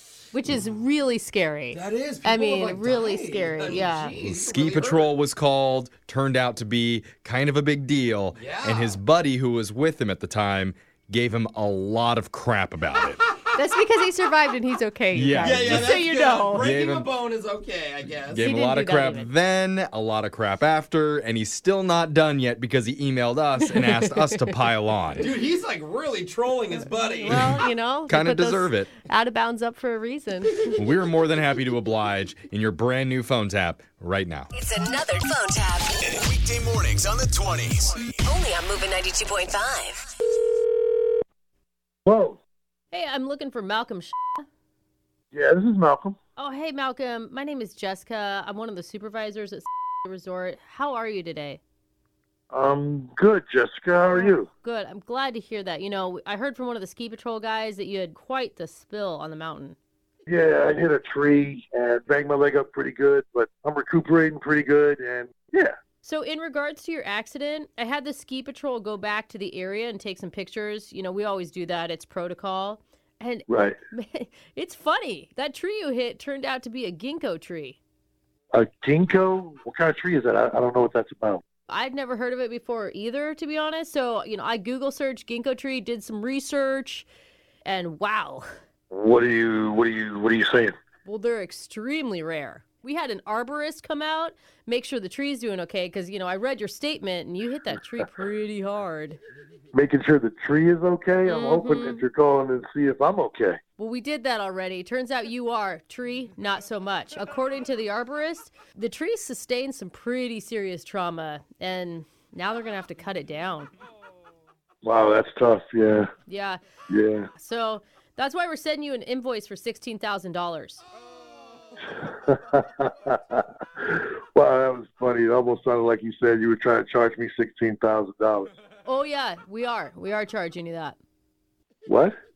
which is really scary. That is. I people have, mean, like, really died. scary. I mean, yeah. geez, it Ski really hurt. patrol was called, turned out to be kind of a big deal. Yeah. And his buddy, who was with him at the time, gave him a lot of crap about it. That's because he survived and he's okay. you Yeah. guys. Yeah, yeah. Just so that's you good. know. breaking Gave a him- bone is okay, I guess. Gave him a didn't lot do of that crap even. then, a lot of crap after, and he's still not done yet because he emailed us and asked us to pile on. Dude, he's like really trolling his buddy. Well, you know, Kinda deserve it. Out of bounds up for a reason. We are more than happy to oblige in your brand new phone tap right now. It's another phone tap. Weekday mornings on the 20s. Only on Moving 92.5. Whoa. hey, I'm looking for Malcolm. Sh- Yeah, this is Malcolm. Oh, hey, Malcolm. My name is Jessica. I'm one of the supervisors at Resort. How are you today? Um, good, Jessica. How are you? Good. I'm glad to hear that. You know, I heard from one of the ski patrol guys that you had quite the spill on the mountain. Yeah, I hit a tree and banged my leg up pretty good, but I'm recuperating pretty good. And yeah, So, in regards to your accident, I had the ski patrol go back to the area and take some pictures. You know, we always do that, it's protocol. And right. it's funny. That tree you hit turned out to be a ginkgo tree. A ginkgo? What kind of tree is that? I, I don't know what that's about. I'd never heard of it before either, to be honest. So, you know, I Google searched ginkgo tree, did some research, and wow. What are you? What are you? What are you saying? Well, they're extremely rare. We had an arborist come out, make sure the tree's doing okay, because, you know, I read your statement and you hit that tree pretty hard. Making sure the tree is okay. I'm hoping Mhm. that you're calling and see if I'm okay. Well, we did that already. Turns out you are. Tree, not so much. According to the arborist, the tree sustained some pretty serious trauma, and now they're going to have to cut it down. Wow, that's tough. Yeah, Yeah. yeah. So that's why we're sending you an invoice for $16,000. wow, that was funny. It almost sounded like you said you were trying to charge me sixteen thousand dollars. Oh, yeah, we are. We are charging you that. What?